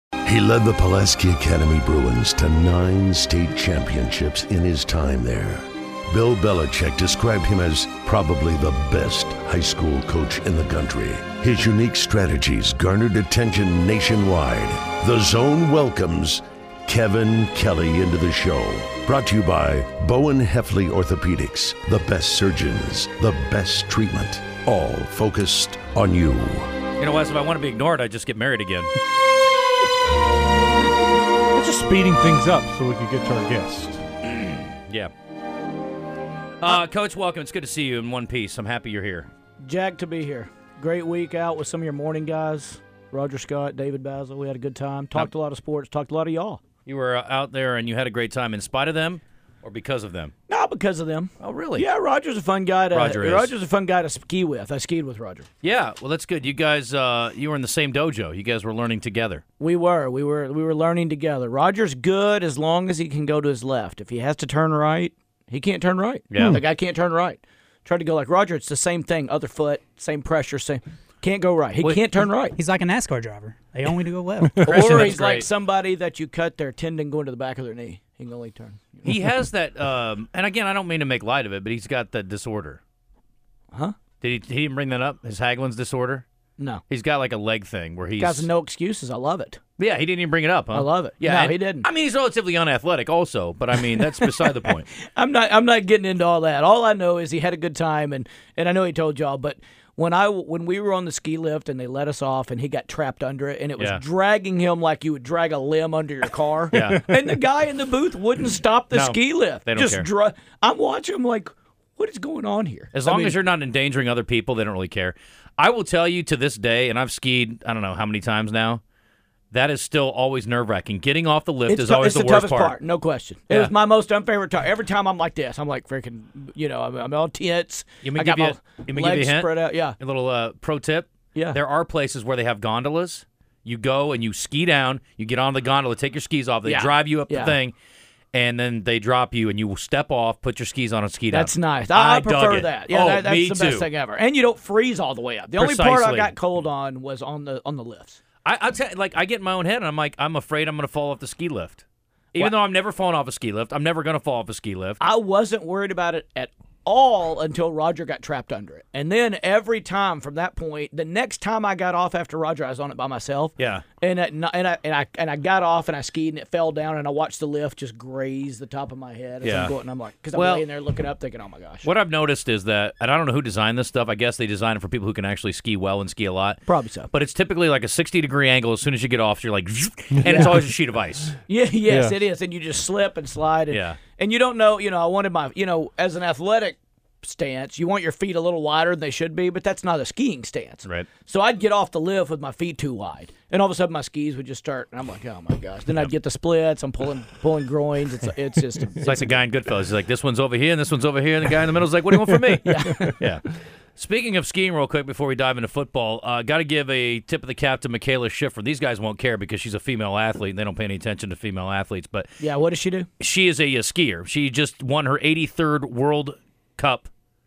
He led the Pulaski Academy Bruins to nine state championships in his time there. Bill Belichick described him as probably the best high school coach in the country. His unique strategies garnered attention nationwide. The Zone welcomes Kevin Kelley into the show. Brought to you by Bowen Hefley Orthopedics, the best surgeons, the best treatment, all focused on you. You know, Wes, if I want to be ignored, I just get married again. We're just speeding things up so we can get to our guest. Yeah. Uh, Coach, welcome. It's good to see you in one piece. I'm happy you're here. Jack to be here. Great week out with some of your morning guys. Roger Scott, David Basil. We had a good time. Talked a lot of sports. Talked a lot of y'all. You were uh, out there and you had a great time in spite of them or because of them? Not because of them. Oh, really? Yeah, Roger's a fun guy to. Roger is. Roger's a fun guy to ski with. I skied with Roger. Yeah. Well, that's good. You guys, uh, you were in the same dojo. You guys were learning together. We were. We were. We were learning together. Roger's good as long as he can go to his left. If he has to turn right, he can't turn right. Yeah. The guy can't turn right. Try to go like Roger. It's the same thing. Other foot, same pressure, same. Can't go right. He Wait. can't turn right. He's like a NASCAR driver. They only to go left. Or that's he's like somebody that you cut their tendon going to the back of their knee. He can only turn. He has that, um, and again, I don't mean to make light of it, but he's got that disorder. Huh? Did he, he didn't bring that up? His Haglund's disorder? No. He's got like a leg thing where he's. Guys, no excuses. I love it. Yeah, he didn't even bring it up, huh? I love it. Yeah, No, and- he didn't. I mean, he's relatively unathletic, also, but I mean, that's beside the point. I'm not. I'm not getting into all that. All I know is he had a good time, and and I know he told y'all. But when I when we were on the ski lift and they let us off, and he got trapped under it, and it was Yeah. dragging him like you would drag a limb under your car. Yeah. And the guy in the booth wouldn't stop the No, ski lift. they don't Just care. dra- I'm watching him like, what is going on here? As I long mean, as you're not endangering other people, they don't really care. I will tell you to this day, and I've skied I don't know how many times now. That is still always nerve wracking. Getting off the lift It's, is tou- always it's the, the, worst toughest part. no question. It Yeah. was my most unfavorite time. Every time I'm like this, I'm like freaking, you know, I'm, I'm all tense. You may give you a- may give you a hint? spread out. Yeah, A little uh, pro tip: yeah. there are places where they have gondolas. You go and you ski down. You get on the gondola, take your skis off. They Yeah. drive you up Yeah. the thing, and then they drop you, and you will step off, put your skis on, and ski down. That's nice. I, I prefer that. Yeah, oh, that, that's the too. best thing ever. And you don't freeze all the way up. The only part I got cold on was on the on the lifts. I, I tell like I get in my own head, and I'm like, I'm afraid I'm going to fall off the ski lift. Even What? though I'm never fallen off a ski lift, I'm never going to fall off a ski lift. I wasn't worried about it at all until Roger got trapped under it. And then every time from that point, the next time I got off after Roger, I was on it by myself. Yeah. And at, and I and I and I got off and I skied and it fell down and I watched the lift just graze the top of my head as Yeah. I'm going. And I'm like, because I'm Well- laying there looking up, thinking, oh my gosh, What I've noticed is that, and I don't know who designed this stuff. I guess they designed it for people who can actually ski well and ski a lot. probably so. But it's typically like a 60 degree angle. As soon as you get off, you're like, and it's always a sheet of ice. Yeah, yes, Yeah. it is. And you just slip and slide. And, Yeah. And you don't know, you know, I wanted my, you know, as an athletic stance, you want your feet a little wider than they should be, but that's not a skiing stance. Right. So I'd get off the lift with my feet too wide. And all of a sudden my skis would just start, and I'm like, oh my gosh. Then I'd get the splits. I'm pulling pulling groins. It's, it's just, It's like the guy in Goodfellas. He's like, this one's over here and this one's over here. And the guy in the middle's like, what do you want from me? yeah. yeah. Speaking of skiing, real quick before we dive into football, uh, got to give a tip of the cap to Mikaela Shiffrin. These guys won't care because she's a female athlete and they don't pay any attention to female athletes. But yeah, what does she do? she is a, uh skier. She just won her 83rd World Cup